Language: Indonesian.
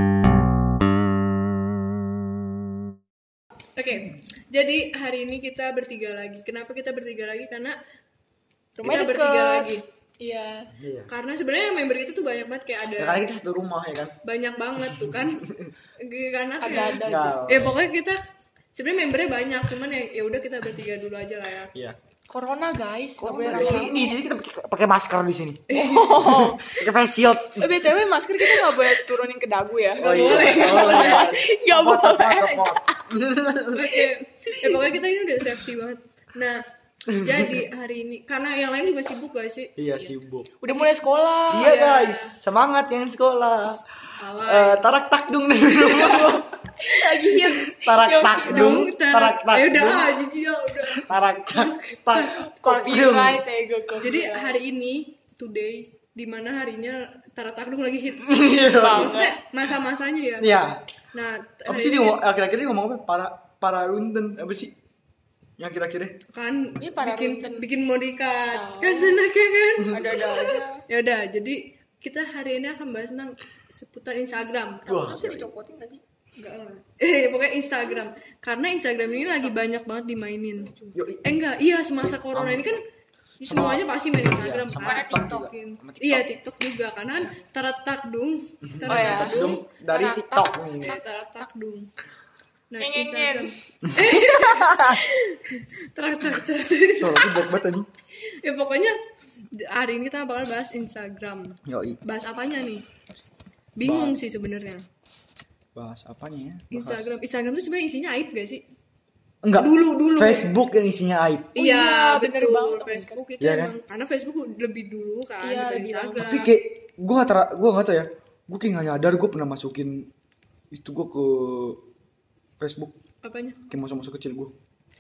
Oke. Jadi hari ini kita bertiga lagi. Kenapa kita bertiga lagi? Karena Rumahnya kita bertiga deket. lagi. Iya. Iya. Karena sebenarnya member itu tuh banyak banget kayak ada Ya, karena kita satu rumah ya kan. banyak banget tuh kan. G- Karena kayak Ada-ada. Enggak. ya pokoknya kita sebenarnya membernya banyak, cuman ya ya udah kita bertiga dulu aja lah ya. Iya. Corona iya. guys. nggak boleh Di sini, rame-rame. di sini kita pakai- pakai masker di sini. Oh. Pakai face shield. Eh, BTW masker kita nggak boleh turunin ke dagu ya. Oh iya. Oh, iya. Nggak Copot, copot, boleh. copot. Oke. Ya pokoknya kita ini udah safety banget. Nah, jadi hari ini karena yang lain juga sibuk gak sih? Iya sibuk. Udah mulai sekolah. Iya guys, semangat yang sekolah. Alay. Eh, tarak takdung dari dulu. Lagi hit. Tarak Yang takdung, tarak Ya udah takdung, ah, jijik ya udah. tarak tak tak takdung. Copyright ya gue copyright. Jadi Iya. hari ini today di mana harinya Tara Takdung lagi hits. Iya. Maksudnya masa-masanya ya. Iya. Nah, Apa hari sih dia ini ngomong- akhir-akhir dia ngomong apa? Para para runden apa sih? Yang akhir-akhirnya kan Ini para bikin runden. bikin modikat. Oh. Kan anaknya kan. ada-ada aja. Ya udah, jadi kita hari ini akan bahas tentang seputar Instagram. Wah. Kenapa sih dicopotin tadi? Enggak lah. Eh, pokoknya Instagram. Karena Instagram ini lagi banyak banget dimainin. Yoi. Eh enggak, iya semasa corona ini kan semuanya pasti main Instagram. Iya, sama Ada TikTok juga. Iya. TikTokin. Sama TikTok. Iya, TikTok juga karena kan teratak dung. Oh, ya. iya. Teratakdung. Takdung dari Tarak TikTok nih. Iya. Teratakdung. Nah, Ngeng, ngeng, Instagram. ngeng. Teratak Soalnya black banget anjing. Ya pokoknya hari ini kita bakal bahas Instagram. Yoi. Bahas apanya nih? Bingung Bahas. sih sebenarnya. Bahas apanya ya? Bahas- Instagram, Instagram tuh sebenarnya isinya aib gak sih? Enggak. Dulu, dulu. Facebook yang isinya aib. iya, iya, bener bener betul. banget. Facebook itu Iya kan? emang karena Facebook lebih dulu kan Iya, daripada lebih lama. Instagram. Tapi kayak gue gak tau gue gak tau ya. Gue kayak gak nyadar gue pernah masukin itu gue ke Facebook apanya? kayak masa-masa kecil gue.